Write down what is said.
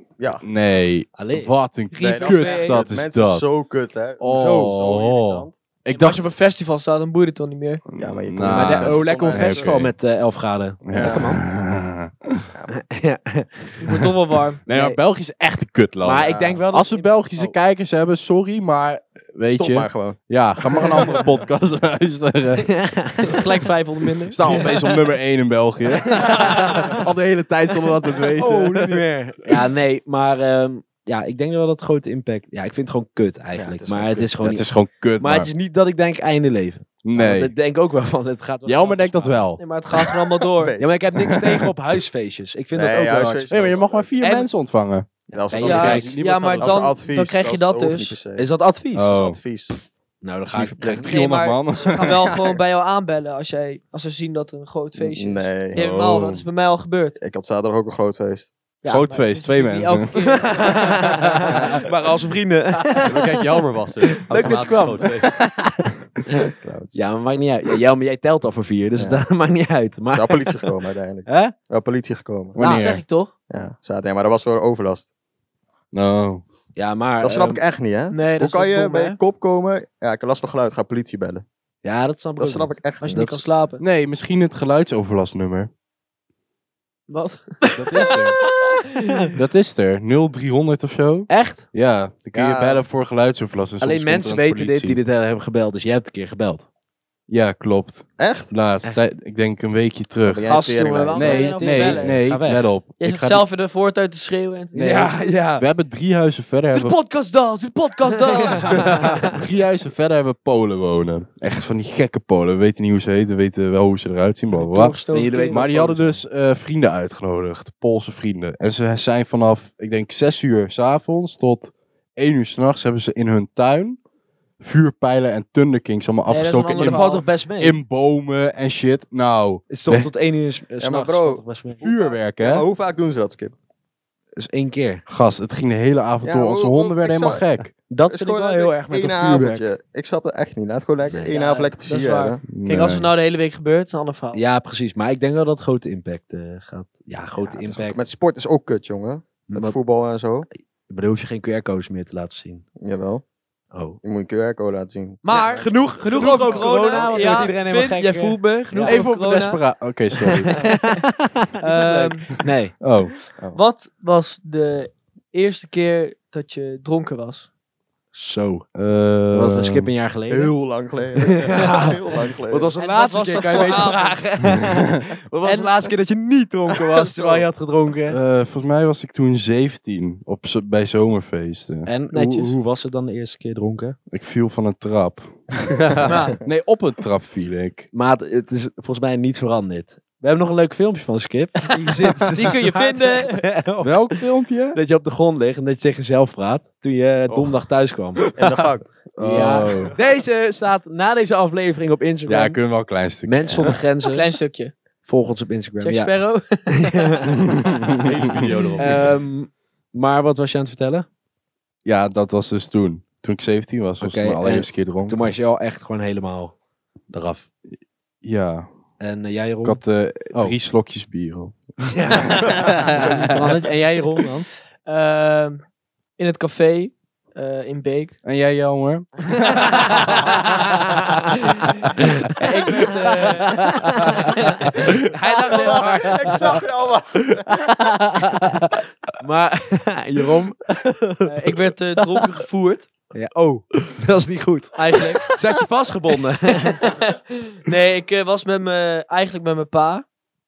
Nee, Allee. wat een Nee, dat is kutstad is Mensen dat. zo kut, hè. Oh. Zo, zo irritant. Ik Als je dacht... op een festival staat, dan boeit het toch niet meer. Ja, maar je komt Nou, niet maar bij de- de oh, lekker op Nee, festival oké. met eh 11 graden. ja. Ja. Het wordt toch wel warm. Nee, maar Nee. België is echt een kutland. Maar ik denk wel dat... Als we Belgische kijkers hebben, sorry, maar weet Stop je... maar gewoon. Ja, ga maar een andere podcast luisteren. Gelijk 500 We minder. staan opeens op nummer 1 in België. Al de hele tijd zonder dat we het weten. Oh, niet meer. Ja, nee, maar ehm, ja, ik denk wel dat het grote impact... Ja, ik vind het gewoon kut eigenlijk. is maar gewoon het is Ja, gewoon het niet... is gewoon kut, Maar maar... het is niet dat ik denk einde leven. Want Nee. ik denk ook wel van, het gaat wel... Jelmer denkt dat wel. Nee, maar het gaat gewoon allemaal door. Nee. Ja, maar ik heb niks tegen op huisfeestjes. Ik vind dat ook wel hard. Nee, maar je mag maar vier En- mensen ontvangen. Dat is Ja, een Ja, advies. Niemand ja, gaat maar dat- Dat is een dan, advies. dan krijg je dat hoeft niet per dus. se. Is dat advies? Dat Oh. is advies. Nou, dan ga Advies ik... verplicht. Nee, 300 maar man. ze gaan wel gewoon bij jou aanbellen als, jij, als ze zien dat er een groot feestje is. Nee. Helemaal, Oh. dat is bij mij al gebeurd. Ik had zaterdag ook een groot feest. Ja, Groot maar feest, het is twee natuurlijk niet mensen. elke keer. maar als vrienden. Maar kijk, jammer was het. dat je Automatisch kwam. groot feest. Ja, maar maakt niet uit. Ja, jou, maar jij telt al voor vier, dus Ja. dat maakt niet uit. Maar... Wel politie gekomen uiteindelijk. Hè? Wel politie gekomen. Nou, Wanneer? zeg ik toch? Ja, zaterdag. Ja, Maar dat was door overlast. Oh. Ja, maar... Dat snap ehm, ik echt niet, hè? Nee, Hoe dat kan is je dom, bij hè? je kop komen? Ja, ik heb last van geluid. Ga politie bellen. Ja, dat snap ik Dat ook snap niet. ik echt Als je niet niet. kan slapen. Nee, misschien het geluidsoverlastnummer. Wat? Dat is er. Dat is er. 0300 of zo. Echt? Ja, dan kun je Ja. bellen voor geluidsoverlast. en soms Alleen komt er mensen dan de weten dit die politie. dit hebben gebeld, dus jij hebt een keer gebeld. Ja, klopt. Echt? Laatst, tij- ik denk een weekje terug. Ben jij Gast, tering, jongen, man. waarom zou je Nee, nou nee, bellen? nee, Ga weg. let op. Jij Ik zit ga- zelf in de voortuin te schreeuwen. En Nee. ja. We hebben drie huizen verder. Doe de Hebben we podcast dans, doe de podcast dans. Drie huizen verder hebben we Polen wonen. Echt van die gekke Polen. We weten niet hoe ze heten, we weten wel hoe ze eruit zien. Bla, bla, bla. Doorgestoken jullie weten kerel. Maar die hadden dus eh, vrienden uitgenodigd, Poolse vrienden. En ze zijn vanaf, ik denk, zes uur s'avonds tot één uur s'nachts hebben ze in hun tuin vuurpijlen en Thunderkings allemaal Nee, dat is een afgestoken Maar in, dat ander valt toch best mee? in bomen en shit. Nou, Het stond tot één uur s- eh, s'nachts. maar bro, valt toch best mee? vuurwerk hè. Maar oh. hoe vaak doen ze dat, Skip? Dus één keer. Gast, het ging de hele avond Ja, door. oh, hoe- Onze hoe- honden werden ik helemaal gek. Dat Het vind ik wel heel erg met één dat vuurwerk. avondje. Ik snap dat echt niet. Laat gewoon lekker één Ja, avond lekker dat plezier is waar. hebben. Kijk, als het nou de hele week gebeurt, is een ander verhaal. Ja, precies. Maar ik denk wel dat het grote impact eh, gaat. Ja, grote Ja, het is ook- impact. Met sport is ook kut, jongen. Met Maar, voetbal en zo. maar dan hoef je geen QR-codes meer te laten zien. Jawel. Oh. Je moet een QR-code laten zien. Maar, Genoeg, genoeg over corona. want ja, dan wordt iedereen helemaal Vin, gek. eh. jij voelt me. Genoeg Ja. Even op de corona. desperaat. Oké, sorry. Ehm, Nee. Oh. wat was de eerste keer dat je dronken was? Zo. eh, Wat, een skip een jaar geleden. Heel lang geleden. Ja. Heel lang geleden. Wat was de En laatste wat was keer? dat Kan je voor beter avond? vragen. Wat was En- de laatste keer dat je niet dronken was terwijl je had gedronken? Eh, volgens mij was ik toen 17 op, zo- bij zomerfeesten. En hoe, Netjes. hoe was het dan de eerste keer dronken? Ik viel van een trap. Nou, Nee, op een trap viel ik. Maar het is volgens mij niet veranderd. We hebben nog een leuk filmpje van Skip. Die, Die kun je vinden. Welk filmpje? dat je op de grond ligt en dat je tegen jezelf praat. Toen je Och. donderdag thuis kwam. In de gang. Ja. Oh. Deze staat na deze aflevering op Ja, Instagram. ik kun wel een klein stukje. Mensen zonder grenzen. Klein stukje. Volg ons op Jack Instagram. Ja. Sparrow. Hele video erop. Ehm, maar wat was je aan het vertellen? Ja, dat was dus toen. Toen ik 17 was, was Oké, ik mijn allereerste keer dronken. Toen was je al echt gewoon helemaal eraf. Ja, En eh, jij Jeroen? ik had eh, Oh. drie slokjes bier op. Zo niet veranderd. En jij Jeroen dan? Ehm, in het café eh, in Beek. En jij, Jelmer? ik werd, eh, Hij dacht heel hard. Ik zag je allemaal. Maar Jeroen, eh, ik werd eh, dronken gevoerd, ja, oh, dat is niet goed. eigenlijk. Zat je vastgebonden? nee, ik eh, was met me, eigenlijk met mijn pa